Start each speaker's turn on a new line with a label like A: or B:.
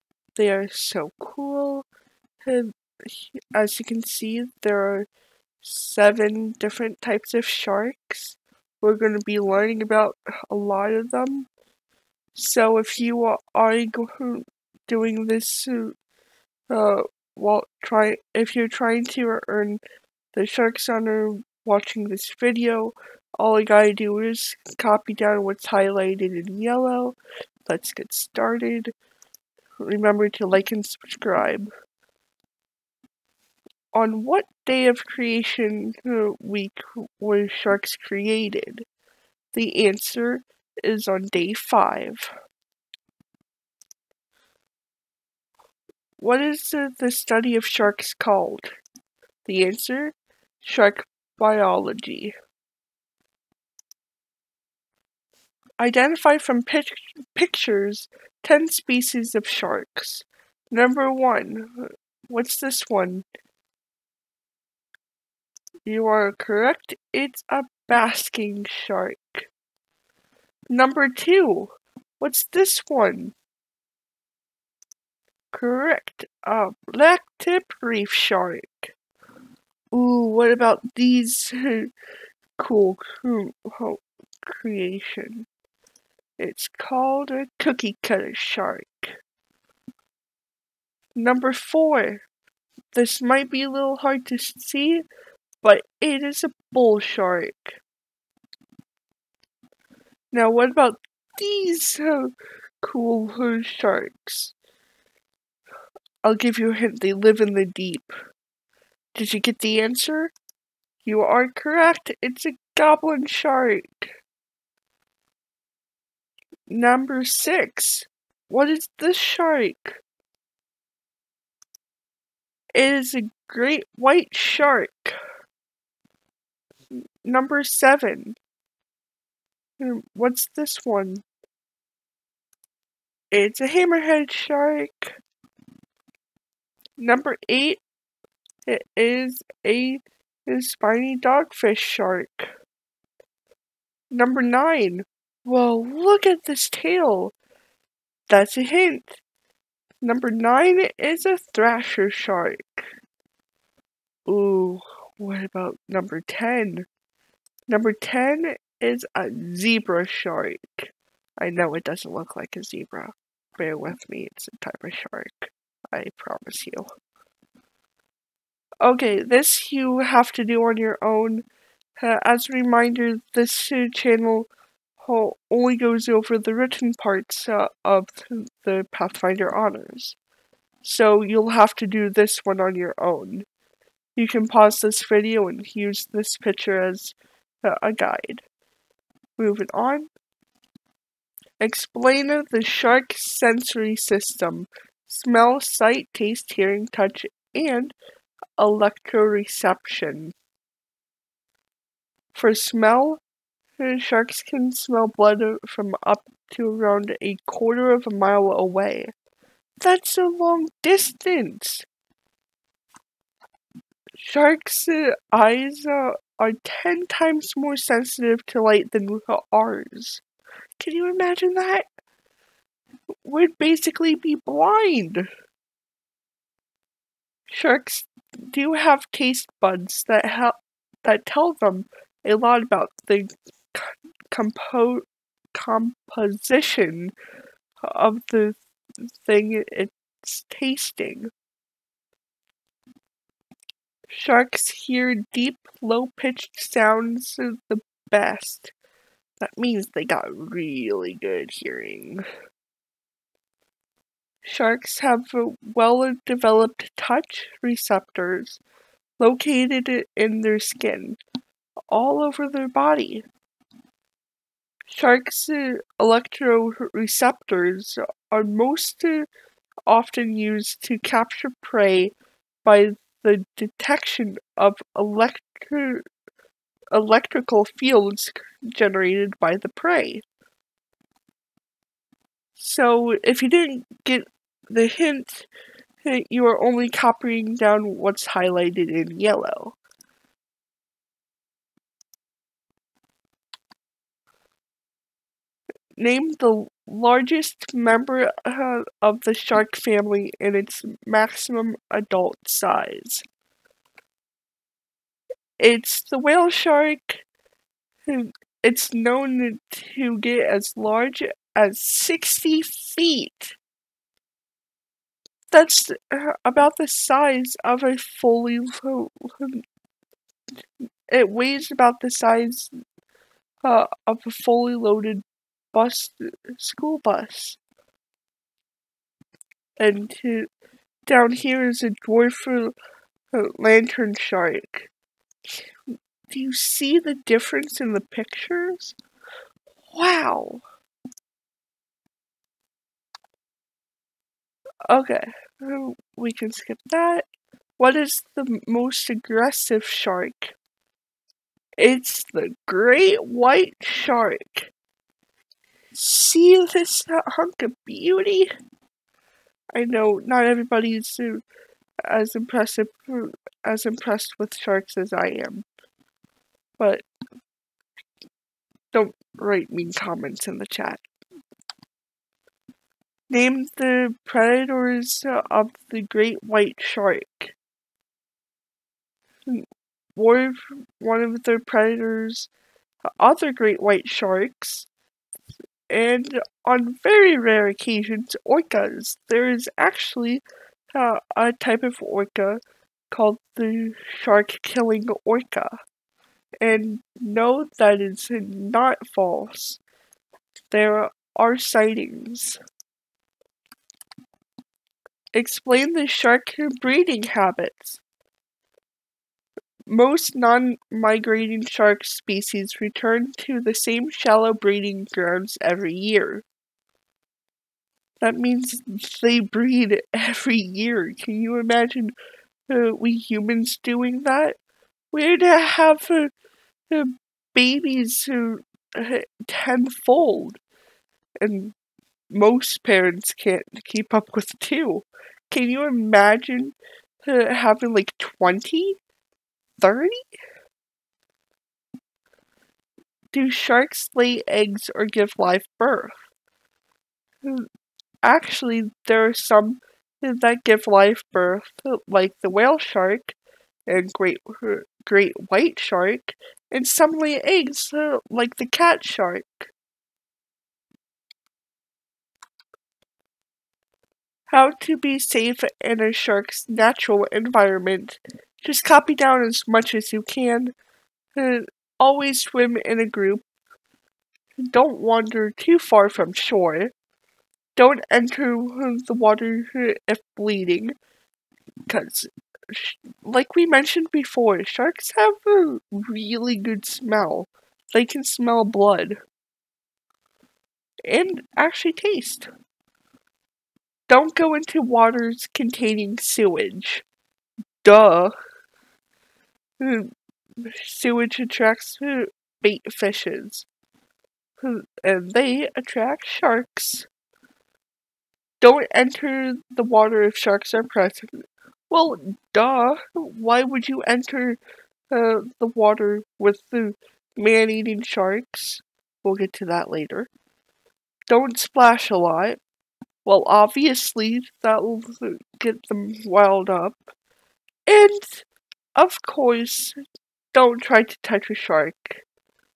A: They are so cool. And as you can see, there are seven different types of sharks. We're going to be learning about a lot of them. So if you are doing this uh, while try, if you're trying to earn the sharks honor watching this video, all I gotta do is copy down what's highlighted in yellow. Let's get started. Remember to like and subscribe. On what day of creation week were sharks created? The answer is on day 5. What is the study of sharks called? The answer? Shark biology. Identify from pic pictures 10 species of sharks. Number 1. What's this one? You are correct. It's a basking shark. Number 2. What's this one? Correct. A black tip reef shark. Ooh, what about these cool creation? It's called a cookie cutter shark. Number four. This might be a little hard to see, but it is a bull shark. Now, what about these uh, cool sharks? I'll give you a hint. They live in the deep. Did you get the answer? You are correct. It's a goblin shark. Number six. What is this shark? It is a great white shark. Number seven. Hmm, what's this one? It's a hammerhead shark. Number eight. It is a, a spiny dogfish shark. Number nine. Well, look at this tail. That's a hint. Number nine is a thresher shark. Ooh, what about number 10? Number 10 is a zebra shark. I know it doesn't look like a zebra. Bear with me, it's a type of shark. I promise you. Okay, this you have to do on your own. Uh, as a reminder, this channel only goes over the written parts uh, of the Pathfinder honors. So you'll have to do this one on your own. You can pause this video and use this picture as uh, a guide. Moving on. Explain the shark sensory system. Smell, sight, taste, hearing, touch, and electroreception. For smell, Sharks can smell blood from up to around a quarter of a mile away. That's a long distance! Sharks' eyes are 10 times more sensitive to light than ours. Can you imagine that? We'd basically be blind. Sharks do have taste buds that help that tell them a lot about the compo- composition of the thing it's tasting. Sharks hear deep, low pitched sounds the best. That means they got really good hearing. Sharks have well developed touch receptors located in their skin, all over their body. Sharks' uh, electroreceptors are most uh, often used to capture prey by the detection of electri- electrical fields generated by the prey. So, if you didn't get the hint, you are only copying down what's highlighted in yellow. Name the largest member uh, of the shark family in its maximum adult size. It's the whale shark. It's known to get as large as 60 feet. That's uh, about the size of a fully. It weighs about the size uh, of a fully loaded bus, school bus. And to, down here is a dwarf uh, lantern shark. Do you see the difference in the pictures? Wow. Okay, we can skip that. What is the most aggressive shark? It's the great white shark. See this hunk of beauty? I know not everybody's as impressive as impressed with sharks as I am. But don't write mean comments in the chat. Name the predators of the great white shark. Or one of the predators, other great white sharks, and on very rare occasions, orcas. There is actually uh, a type of orca called the shark killing orca. And no, that is not false. There are sightings. Explain the shark breeding habits. Most non-migrating shark species return to the same shallow breeding grounds every year. That means they breed every year. Can you imagine uh, we humans doing that? We'd have uh, uh, babies uh, tenfold, and most parents can't keep up with two. Can you imagine uh, having like 20? 30? Do sharks lay eggs or give live birth? Hmm, actually, there are some that give live birth, like the whale shark and great great white shark, and some lay eggs, like the cat shark. How to be safe in a shark's natural environment. Just copy down as much as you can. Uh, always swim in a group. Don't wander too far from shore. Don't enter the water if bleeding. Because, like we mentioned before, sharks have a really good smell. They can smell blood. And actually taste. Don't go into waters containing sewage. Duh. Sewage attracts bait fishes. And they attract sharks. Don't enter the water if sharks are present. Well, duh. Why would you enter uh, the water with the man-eating sharks? We'll get to that later. Don't splash a lot. Well, obviously, that will get them wound up. And, of course, don't try to touch a shark.